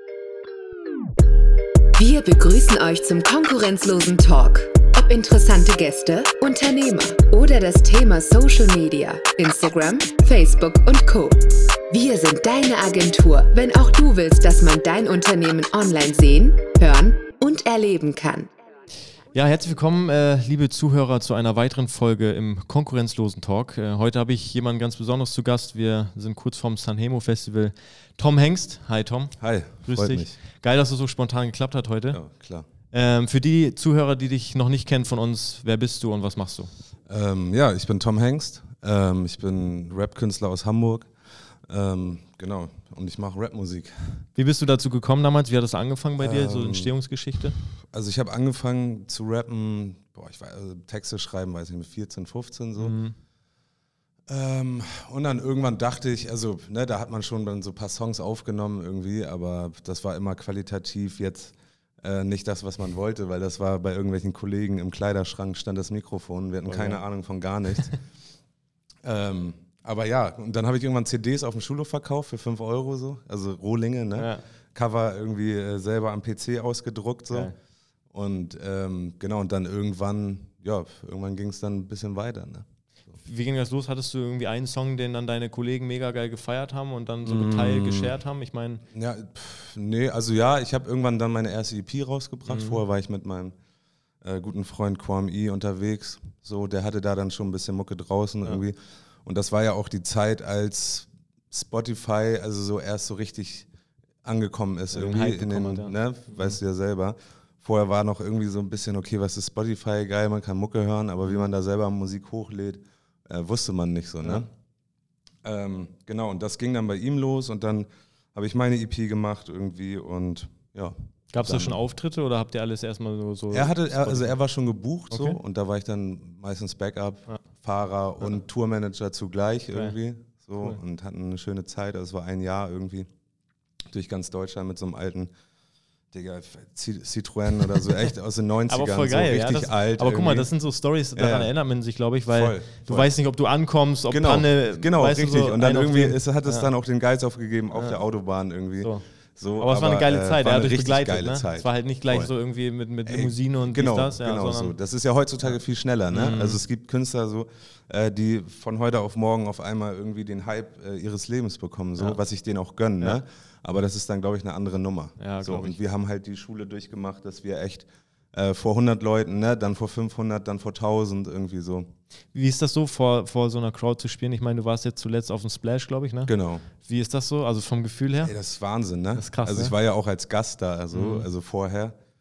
Wir begrüßen euch zum konkurrenzlosen Talk. Ob interessante Gäste, Unternehmer oder das Thema Social Media, Instagram, Facebook und Co. Wir sind deine Agentur, wenn auch du willst, dass man dein Unternehmen online sehen, hören und erleben kann. Ja, herzlich willkommen, äh, liebe Zuhörer, zu einer weiteren Folge im konkurrenzlosen Talk. Äh, heute habe ich jemanden ganz Besonderes zu Gast. Wir sind kurz vorm Sanhemo Festival. Tom Hengst. Hi, Tom. Hi, grüß dich. Mich. Geil, dass es so spontan geklappt hat heute. Ja, klar. Ähm, für die Zuhörer, die dich noch nicht kennen von uns, wer bist du und was machst du? Ähm, ja, ich bin Tom Hengst. Ähm, ich bin Rap-Künstler aus Hamburg. Ähm, genau, und ich mache Rapmusik. Wie bist du dazu gekommen damals? Wie hat das angefangen bei dir, so ähm, Entstehungsgeschichte? Also ich habe angefanng zu rappen, boah, ich weiß, also Texte schreiben, weiß ich mit 14, 15 so. Mhm. Ähm, und dann irgendwann dachte ich, also ne, da hat man schon dann so ein paar Songs aufgenommen irgendwie, aber das war immer qualitativ jetzt äh, nicht das, was man wollte, weil das war bei irgendwelchen Kollegen im Kleiderschrank stand das Mikrofon, wir hatten oh, keine ja. Ahnung von gar nichts. ähm, aber ja, und dann habe ich irgendwann CDs auf dem Schulhof verkauft für 5 Euro so, also Rohlinge, ne? Ja. Cover irgendwie äh, selber am PC ausgedruckt so. Geil. Und ähm, genau, und dann irgendwann, ja, irgendwann ging es dann ein bisschen weiter, ne? Wie ging das los? Hattest du irgendwie einen Song, den dann deine Kollegen mega geil gefeiert haben und dann so geteilt, mm. geshared haben? Ich meine. Ja, pff, nee, also ja, ich habe irgendwann dann meine erste EP rausgebracht. Mm. Vorher war ich mit meinem äh, guten Freund Quam E unterwegs. So, der hatte da dann schon ein bisschen Mucke draußen ja. irgendwie. Und das war ja auch die Zeit, als Spotify also so erst so richtig angekommen ist, ja, irgendwie in den, hat, ja. ne, weißt mhm. du ja selber. Vorher war noch irgendwie so ein bisschen, okay, was ist Spotify geil, man kann Mucke hören, aber wie man da selber Musik hochlädt, äh, wusste man nicht so, ne? Ja. Ähm, genau, und das ging dann bei ihm los und dann habe ich meine EP gemacht irgendwie und ja. Gab es da schon Auftritte oder habt ihr alles erstmal so, so Er hatte, er, also er war schon gebucht okay. so und da war ich dann meistens Backup, ja. Fahrer und ja. Tourmanager zugleich irgendwie so cool. und hatten eine schöne Zeit. Also es war ein Jahr irgendwie durch ganz Deutschland mit so einem alten Digga, Citroën oder so, echt aus den 90ern, aber voll geil, so richtig ja, das, alt. Aber irgendwie. guck mal, das sind so Stories, daran ja. erinnert man sich, glaube ich, weil voll, du voll. weißt nicht, ob du ankommst, ob genau, Panne. Genau, richtig. So und dann irgendwie ist, hat es ja. dann auch den Geist aufgegeben auf der Autobahn irgendwie. So. So, aber es war eine geile äh, Zeit, er hat dich begleitet. Geile ne? Zeit. Es war halt nicht gleich Voll. so irgendwie mit, mit Limousine und genau, das. Ja, genau so. Das ist ja heutzutage viel schneller. Ne? Mhm. Also es gibt Künstler so, äh, die von heute auf morgen auf einmal irgendwie den Hype äh, ihres Lebens bekommen, so, ja. was ich denen auch gönne. Ja. Ne? Aber das ist dann, glaube ich, eine andere Nummer. Ja, so, und wir haben halt die Schule durchgemacht, dass wir echt äh, vor 100 Leuten, ne? dann vor 500, dann vor 1000 irgendwie so. Wie ist das so, vor, vor so einer Crowd zu spielen? Ich meine, du warst jetzt zuletzt auf dem Splash, glaube ich, ne? Genau. Wie ist das so, also vom Gefühl her? Ey, das ist Wahnsinn, ne? Das ist krass, Also ich ne? war ja auch als Gast da, also, mhm. also vorher.